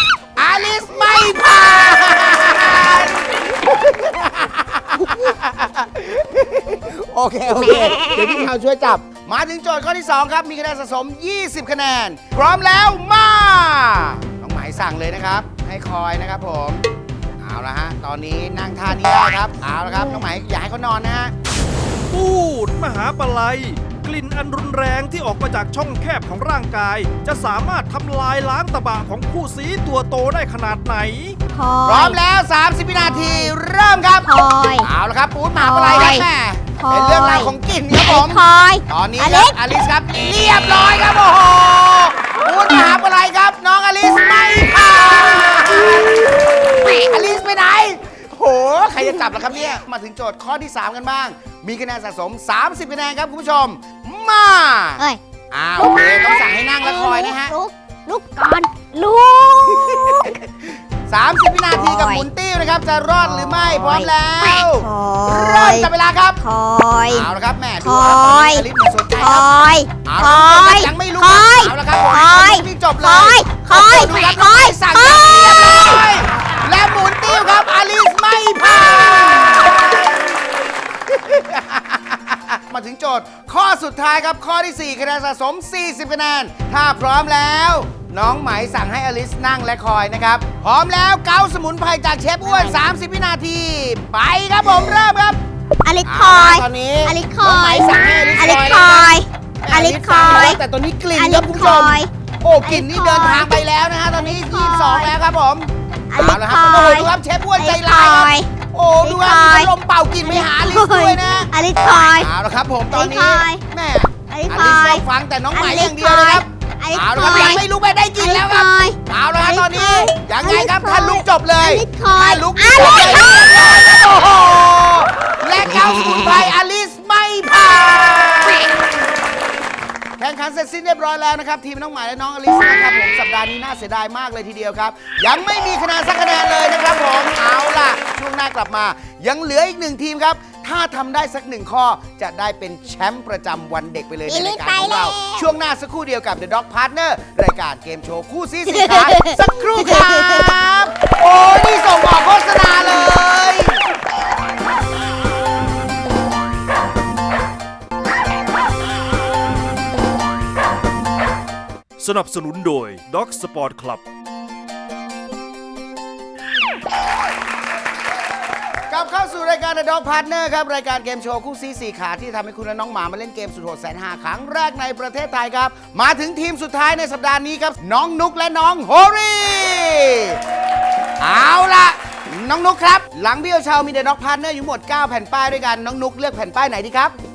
อาลิสไม่ผ่าน โอเค โอเค เดี๋ยวพี่ชาวช่วยจับ มาถึงโจทย์ข้อที่ 2 ครับ มีคะแนนสะสม 20 คะแนน พร้อมแล้วมา น้องหมายสั่งเลยนะครับ ให้คอยนะครับผม เอาละฮะ ตอนนี้นั่งท่านี้ได้ครับ เอาละครับน้องหมายอย่าให้เขานอนนะฮะ ปูดมหาปลัยกลิ่นอันรุนแรงที่ออกมาจากช่องแคบของร่างกาย จะสามารถทำลายล้างตะบะของคู่สีตัวโตได้ขนาดไหน คอพร้อมแล้ว 30 วินาที เริ่มครับคอยเอาละครับปูดหมาอะไรครับแม่คอย เป็นเรื่องราวของกลิ่นครับผม คอย ตอนนี้อคลิรับสอลิสครับ เรียบร้อยครับ โอ้โหพูดมหาอะไรครับ น้องอลิสไม่ผ่าน อลิสไปไหน โห ใครจะจับล่ะครับเนี่ย มาถึงโจทย์ข้อที่ 3 กันบ้าง มีคะแนนสะสม 30 คะแนนครับ คุณผู้ชม มาเอ้ยอ่าโอเคต้องสั่งให้นั่งและคอยนะฮะ ลุกลุกก่อนลุก 30 วินาทีกับหมุนติ้วนะครับ จะรอดหรือไม่พร้อมแล้วคอเริ่มจับเวลาครับ คอยเอาละครับแม่ดูคครับตอนอยนี้อลิสไม่สนใจคครับอย เอาคละอครับยยังไม่รู้คอยเอาละครับผมคอยนี่จบเลคอยยคอย ดูครับคอยสั่งคเรีอยบร้อยและห มุนติ้วครับ อลิสไม่ผ่าน มาถึงโจทย์ ข้อสุดท้ายครับ ข้อที่ 4 คะแนนสะสม 40 คะแนน ถ้าพร้อมแล้ว น้องไหมสั่งให้อลิสนั่งและคอยนะครับ พร้อมแล้วเกาสมุนไพรจากเชฟอ้วน 30 วินาที ไปครับผมเริ่มครับ อลิสคอย ตอนนี้อลิสคน้อองไหมย สั่งให้อลิสอลิสคคออยยนะอลิสคอย แต่ตอนนี้กลิ่นอคลิรับสคุณคผู้ชมอยโอ้กลิ่นนี่เดินทางไปแล้วนะฮะตอนนี้อลิสคอย22 แล้วครับผมอลิส เอาละครับคอยโอ้โหดูครับเชฟอ้วนใจร้ายครับ โอ้ดูครับมีพัดลมเป่ากลิ่นไปหาอลิสด้วยนะอลิสคอย เอาละครับผมตอนนี้อลิสคอยแม่อลิสอคลิสอย ก็ฟังแต่น้องไหมอย่างเดียวนะครับอลิสเอาคละครับอยยังไม่ลุกไปได้กลิ่นแล้วครับอลิสคอยเอาละครับตอนนี้อลิสคอยยังไงครับอลิสคอยถ้าลุกจบเลยอลิสคอยถ้าลุกอลิสจบคเลอยยเรียบร้อยครับโอ้โหและเก้าสมุนไพรอลิสไม่ผ่าน แข่งขันขันเสร็จสิ้นเรียบร้อยแล้วนะครับ ทีมน้องหมายและน้องอลิสนะครับผมสัปดาห์นี้น่าเสียดายมากเลยทีเดียวครับ ยังไม่มีคะแนนสักคะแนนเลยนะครับผมเอาล่ะ ช่วงหน้ากลับมา ยังเหลืออีกหนึ่งทีมครับ ถ้าทำได้สักหนึ่งข้อจะได้เป็นแชมป์ประจำวันเด็กไปเลยในรายการของเรา ช่วงหน้าสักครู่เดียวกับ The Dog Partner รายการเกมโชว์คู่ซีสีขาสักครู่ครับ โอ้นี่ส่งออกโฆษณาเลย สนับสนุนโดย Dog Sport Club กลับเข้าสู่รายการ The Dog Partner ครับ รายการเกมโชว์คู่ซีสี่ขาที่ทำให้คุณและน้องหมามาเล่นเกมสุดโหดแสนหาครั้งแรกในประเทศไทยครับ มาถึงทีมสุดท้ายในสัปดาห์นี้ครับ น้องนุกและน้องโฮรี่เอาล่ะ น้องนุกครับ หลังพี่เชาวมี The Dog Partner อยู่หมด 9 แผ่นป้ายด้วยกัน น้องนุกเลือกแผ่นป้ายไหนดีครับ